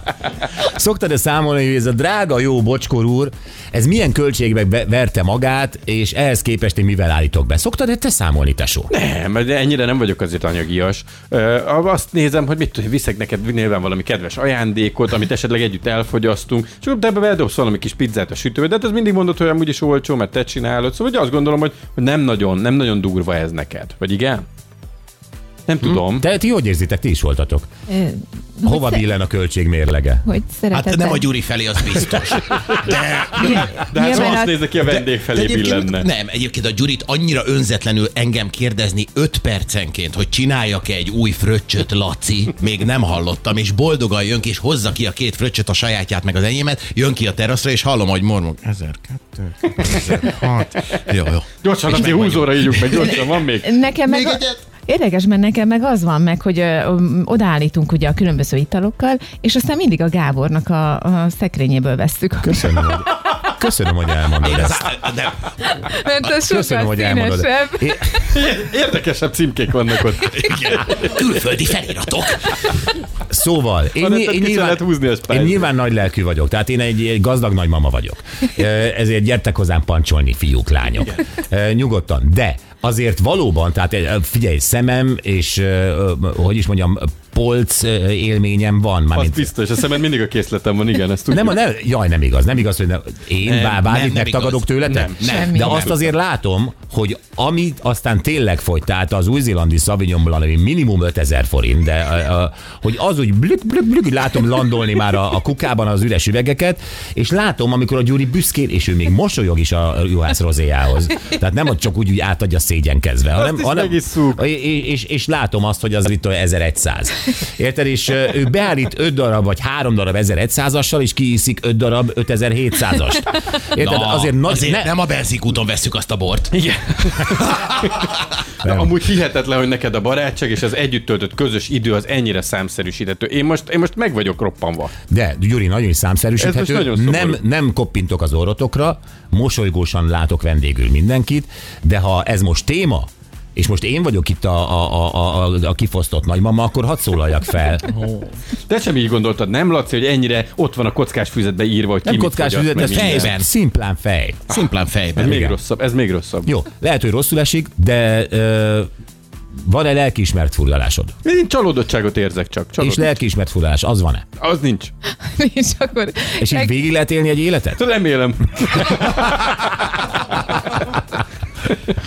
Szoktad-e számolni, hogy ez a drága jó bocskor úr, ez milyen költségbe be- verte magát, és ehhez képest én mivel állítok be? Szoktad-e te számolni, tesó? Nem, mert ennyire nem vagyok azért anyagias. Ö, azt nézem, hogy mit tudom, viszek neked nyilván valami kedves ajándékot, amit esetleg együtt elfogyasztunk, és akkor te ebbe bedobsz valami kis pizzát a sütőbe, de hát ez mindig mondod, hogy amúgy is olcsó, mert te csinálod. Szóval hogy azt gondolom, hogy, hogy nem, nagyon, nem nagyon durva ez neked. Vagy igen? Nem tudom. Te, ti hogy érzitek? Ti is voltatok. Ö, Hova hogy, sze- billen a költség mérlege? hogy szeretettel. Hát nem a Gyuri felé, az biztos. De hát Nyilván szóval azt a- nézek ki a vendég felé De egyébként- billenne. Nem, egyébként a Gyurit annyira önzetlenül engem kérdezni 5 percenként, hogy csináljak-e egy új fröccsöt, Laci, még nem hallottam, és boldogan jön ki, és hozza ki a két fröccsöt, a sajátját, meg az enyémet, jön ki a teraszra, és hallom, hogy mormog. 1002, 1006. Jó, jó. Gyorsan, azért húzóra ígyunk meg, gyorsan, van még. Nekem meg Még a- egyet? Érdekes, mert nekem meg az van meg, hogy ö, ö, odaállítunk ugye a különböző italokkal, és aztán mindig a Gábornak a, a szekrényéből vesszük. Köszönöm, hogy, köszönöm, hogy elmondod ezt. Á, Nem, Mert ez Köszönöm, sokkal hogy elmondod. színesebb. É, Érdekesebb címkék vannak ott. igen. Külföldi feliratok. Szóval, én, Van, én, tehát én, ki nyilván, kellett húzni a én spájzot. nyilván nagy lelkű vagyok, tehát én egy, egy gazdag nagymama vagyok. Ö, Ezért gyertek hozzám pancsolni, fiúk, lányok. Ö, Nyugodtan. De azért valóban, tehát ö, figyelj, szemem és, ö, ö, hogy is mondjam, polc ö, élményem van. Az Mármint, biztos, a szemed mindig a készletem van, igen, ezt tudjuk. nem, nem, jaj, nem igaz, nem igaz, hogy nem, én Nem, bár- nem, bármit nem megtagadok igaz. tőletek? Nem, nem, De nem. azt azért látom, hogy amit aztán tényleg fogy, tehát az új-zélandi Sauvignon Blanc, ami minimum 5000 forint, de a, a, hogy az úgy blük, blük, blük, látom landolni már a, a kukában az üres üvegeket, és látom, amikor a Gyuri büszkén, és ő még mosolyog is a juhász rozéjához. Tehát nem ott csak úgy, úgy átadja szégyenkezve, hanem, is hanem megisszuk. és, és, és látom azt, hogy az itt olyan 1100. Érted? És ö, ő beállít 5 darab vagy 3 darab 1100-assal, és kiiszik 5 darab 5700-ast. Érted? Na, azért nagy, azért ne, nem a benzinkúton veszük azt a bort. Igen. De amúgy hihetetlen, hogy neked a barátság és az együtt töltött közös idő az ennyire számszerűsíthető. Én most, én most meg vagyok roppanva. De Gyuri nagyon is Ez számszerűsíthető. most nagyon szomorú. nem, nem koppintok az orrotokra, mosolygósan látok vendégül mindenkit, de ha ez most téma, és most én vagyok itt a, a, a, a, a- a kifosztott nagymama, akkor hadd szólaljak fel. Te sem így gondoltad, nem Laci, hogy ennyire ott van a kockás füzetbe írva, hogy Nem ki mit kockás üzlet, fogyaszt, meg de minden. fejben. Fejben. Szimplán fej. Szimplán fejben. Ez még Igen. rosszabb, ez még rosszabb. Jó, lehet, hogy rosszul esik, de ö, van-e lelkiismert furlalásod? Én csalódottságot érzek csak. És Csalódott. lelkiismert furlalás, az van-e? Az nincs. És akkor És így végig lehet élni egy életet? Szóval Remélem.